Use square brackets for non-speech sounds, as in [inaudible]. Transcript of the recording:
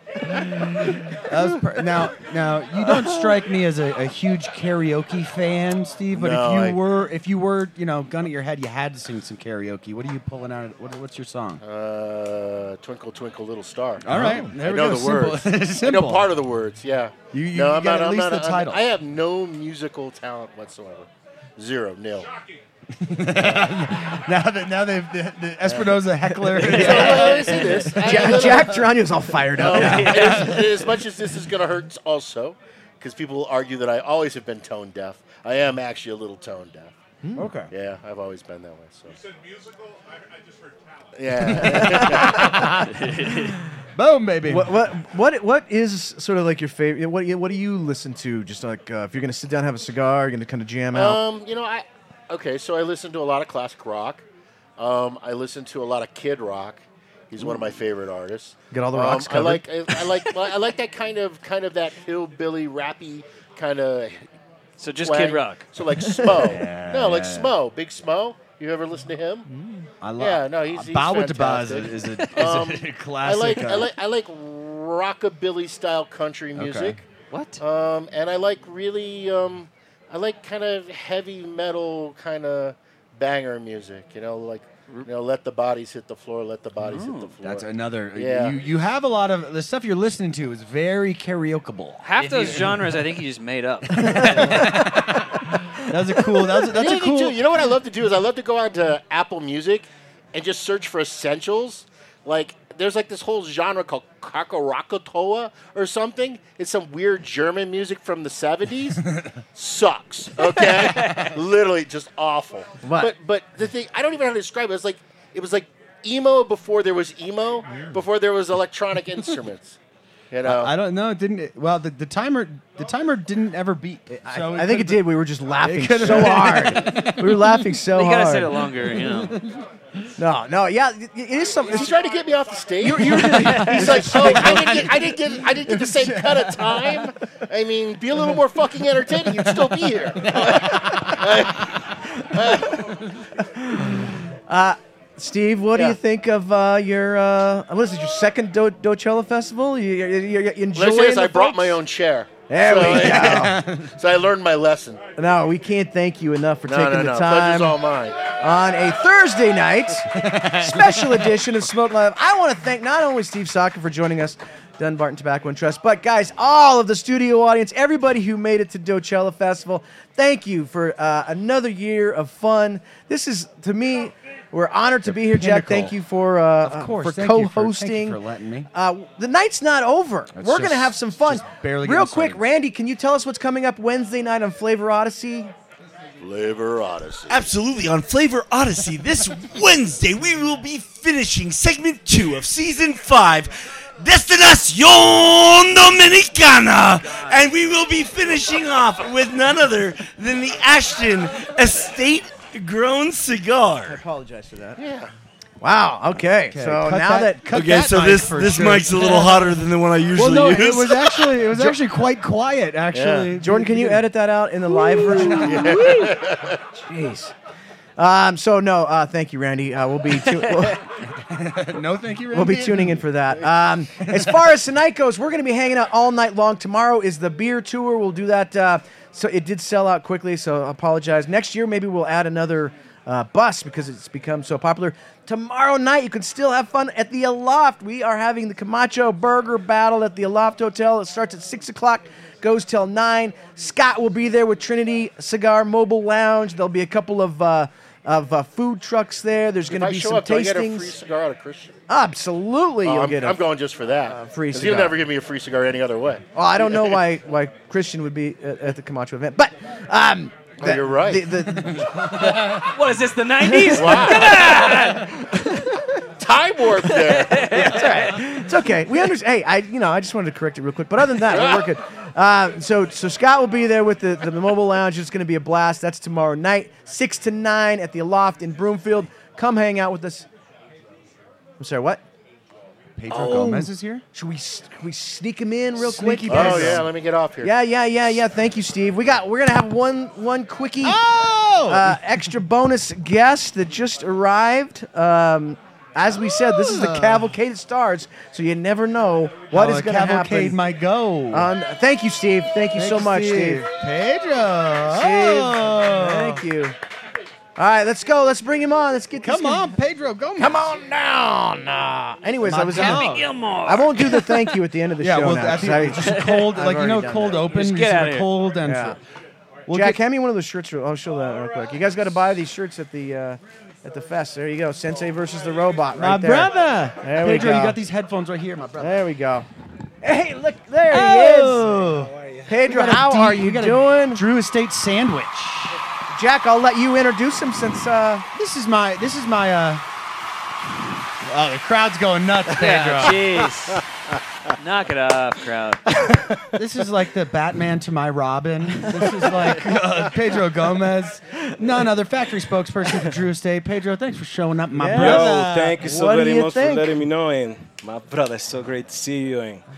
was pr- now, now you don't strike me as a, a huge karaoke fan, Steve. But No, if you I- were, if you were, you know, gun at your head, you had to sing some karaoke. What are you pulling out? What, what's your song? Uh, twinkle, twinkle, little star. All Oh. right, there I we know go. the Simple. [laughs] words. I know Simple. part of the words. Yeah. You- you- no, you I'm got not. at I'm least not, the I'm- [laughs] title. I have no musical talent whatsoever. Zero, [laughs] nil. now that now they've the, the Espinosa [laughs] heckler. I see [laughs] [laughs] this. I- Oh, Jack, Jack Geronimo's all fired No, [laughs] up. as, as much as this is going to hurt, also, because people argue that I always have been tone deaf. I am actually a little tone deaf. Hmm. Okay. Yeah, I've always been that way. So. You said musical. I, I just heard talent. [laughs] Yeah. Boom, baby. What, what what what is sort of like your favorite? What do you- what do you listen to? Just like uh, if you're gonna sit down, have a cigar, you're gonna kind of jam out. Um, you know, I okay. So I listen to a lot of classic rock. Um, I listen to a lot of Kid Rock. He's one of my favorite artists. Got all the Um, rocks I covered. like I, I like I like that kind of kind of that hillbilly rappy kind of. So just Kid Rock. So like [laughs] Smo. Yeah, no, like yeah. Smo. Big Smo. You ever listen to him? Mm. I love. yeah, no, he's, he's Bow with the Bow is fantastic. a, is a, is a [laughs] Um, classic. I like uh, I like I like rockabilly style country Okay. music. What? Um, and I like really um, I like kind of heavy metal kind of banger music. You know, like you know, let the bodies hit the floor, let the bodies hit the floor. That's another. uh, Yeah. You you have a lot of the stuff you're listening to is very karaokeable. Half those genres, I think you just [laughs] made up. That was a cool. That was, [laughs] that's you know a what you cool. do? You know what I love to do is I love to go out to Apple Music and just search for essentials. Like there's like this whole genre called Kakarakatoa or something. It's some weird German music from the [laughs] 70s. Sucks. Okay? Literally just awful. What? But but the thing I don't even know how to describe it. It's like it was like emo before there was emo, before there was electronic instruments. You know. I, I don't know. It didn't. It, well, the, the timer the timer didn't ever beat. So I think it could've- did. We were just laughing could've- so [laughs] hard. We were laughing so You gotta hard. say it longer, you know. [laughs] No, no, yeah, it it is something. He's trying to get me off the stage. He's He's [laughs] like, oh, I didn't, get, I didn't get, I didn't get the same cut of time. I mean, be a little more fucking entertaining. You'd still be [laughs] here. Uh, Steve, what do you think of uh, your uh, what is it? Your second Do- Docella Festival? You, you, you, you Let's enjoying? say this, I the brought folks? my own chair. There So- we go. [laughs] so I learned my lesson. No, we can't thank you enough for No, taking no, the no. time Pleasure's all mine. on a Thursday night [laughs] special edition of Smoke Live. I want to thank not only Steve Saka for joining us, Dunbarton Tobacco and Trust, but guys, all of the studio audience, everybody who made it to Docella Festival, thank you for uh, another year of fun. This is to me. We're honored to be here, Jack. pinnacle. Thank you for uh, Of course, uh, for thank you for- thank you co-hosting. for letting me. [laughs] Uh, the night's not over. It's We're gonna just- have some fun. barely Real getting quick, Randy, can you tell us what's coming up Wednesday night on Flavor Odyssey? Flavor Odyssey. Absolutely. On Flavor Odyssey this Wednesday, we will be finishing segment two of season five, Destinacion Dominicana. And we will be finishing off with none other than the Ashton Estate Grown Cigar. I apologize for that. Yeah. Wow. Okay. Okay, so cut now that- that, cut Okay, so this this mic's a little hotter than the one I Well, usually no, use. it was actually it was actually quite quiet. Actually, actually, Jordan, can you edit that out in the [laughs] live version? Jeez. Um, so no, uh, thank you, Randy. Uh, we'll [laughs] be tu- we'll, no, thank you. Randy. we'll be tuning in for that. Um, as far as tonight goes, we're going to be hanging out all night long. Tomorrow is the beer tour. We'll do that. Uh, so it did sell out quickly, so I apologize. Next year, maybe we'll add another uh, bus because it's become so popular. Tomorrow night, you can still have fun at the Aloft. We are having the Camacho Burger Battle at the Aloft Hotel. It starts at 6 o'clock, goes till 9. Scott will be there with Trinity Cigar Mobile Lounge. There'll be a couple of. Uh, of uh, food trucks there. There's going if to I be show some up, do I get a free tastings. cigar out of Christian? Absolutely, Oh, you'll I'm, get a I'm going just for that. free 'Cause He'll cigar. never give me a free cigar any other way. Well, oh, I don't know why why Christian would be at, at the Camacho event, but um, Oh, you're right. [laughs] the- the- what is this, the 90s? [laughs] Time warp [laughs] there. it's all right. It's okay. We understand. Hey, I you know I just wanted to correct it real quick, but other than that, [laughs] we're good. Uh, so so Scott will be there with the, the mobile lounge. It's going to be a blast. That's tomorrow night, six to nine at the Aloft in Broomfield. Come hang out with us. I'm sorry, what? Pedro Gomez is here. Should we s- can we sneak him in real Sneaky quick? Pedro. Oh, yeah, let me get off here. Yeah, yeah, yeah, yeah. Thank you, Steve. We got we're gonna have one one quickie Oh! uh, extra bonus guest that just arrived. Um, as we said, this is the Ah. cavalcade of stars, so you never know what How is a going to happen. cavalcade might go. Um, thank you, Steve. Thank you so Thanks, much, Steve. Steve. Pedro. Steve, Oh. thank you. All right, let's go. Let's bring him on. Let's get. Come on, Pedro Gomez. Come on down. Uh, anyways, My I was. dog. gonna- Gilmore. I won't do the thank you [laughs] at the end of the yeah, show well, now. I 'cause think I- just cold, [laughs] I've like you know, already done cold that. open. just the cold and Yeah. We'll Jack, get- hand me one of those shirts. real- I'll show that real quick. You guys got to buy these shirts at the uh, at the fest. There you go. Sensei versus the robot. Right my there. brother. There we Pedro, go. you got these headphones right here, my brother. There we go. Hey, look there Oh. he is. Pedro, We got a how deep- are we you got a doing? Drew Estate sandwich. Jack, I'll let you introduce him since uh, this is my this is my uh, Oh, the crowd's going nuts, Pedro. [laughs] Yeah, jeez. Knock it off, crowd. this is like the Batman to my Robin. This is like uh, Pedro Gomez. None other factory spokesperson for Drew Estate. Pedro, thanks for showing up, my brother. Yo, thank you so What do very you much think? for letting me know. And my brother, it's so great to see you. And